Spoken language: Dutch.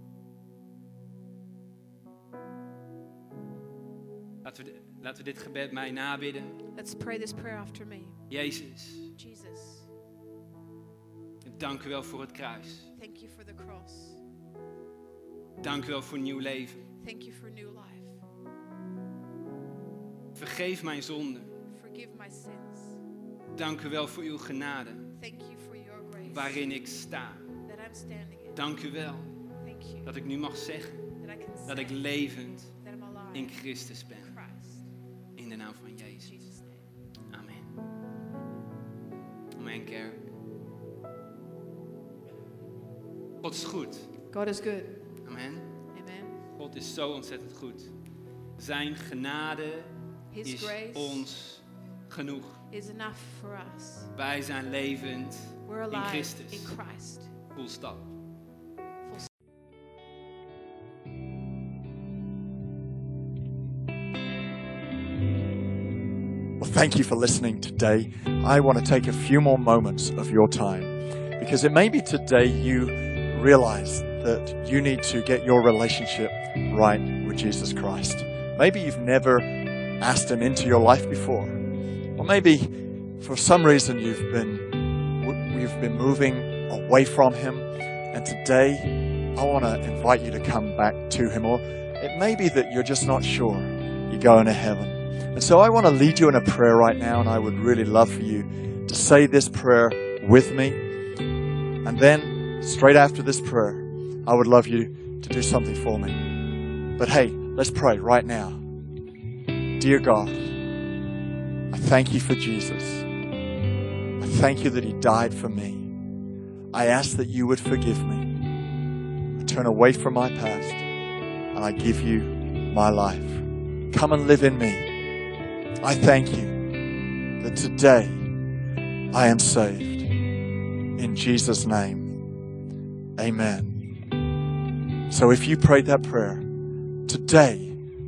Laten we, di- laten we dit gebed mij nabidden. Let's pray this prayer after me. Jezus, Jesus, dank u wel voor het kruis. thank you for the cross. Dank u wel voor nieuw leven. Thank you for new life. Vergeef mijn zonden. Forgive my sins. Dank u wel voor uw genade, Thank you for your grace waarin ik sta. that I'm standing in. Dank u wel Thank you dat ik nu mag zeggen that I can dat say ik levend that I'm alive in Christus ben. Christ. In de naam van Jezus. In Jesus' name. Amen. Amen, kerk. God is goed. God is good. Amen. Amen. God is zo ontzettend goed. Zijn genade His is grace ons genoeg. is enough for us. Wij zijn levend We're in alive Christus. in Christ. Full stop. Well, thank you for listening today. I want to take a few more moments of your time because it may be today you realize that you need to get your relationship right with Jesus Christ. Maybe you've never asked Him into your life before, or maybe for some reason you've been w- you've been moving away from Him, and today I want to invite you to come back to Him. Or it may be that you're just not sure you're going to heaven. And so I want to lead you in a prayer right now, and I would really love for you to say this prayer with me. And then, straight after this prayer, I would love you to do something for me. But hey, let's pray right now. Dear God, I thank you for Jesus. I thank you that he died for me. I ask that you would forgive me. I turn away from my past and I give you my life. Come and live in me. I thank you that today I am saved. In Jesus' name, amen. So if you prayed that prayer, today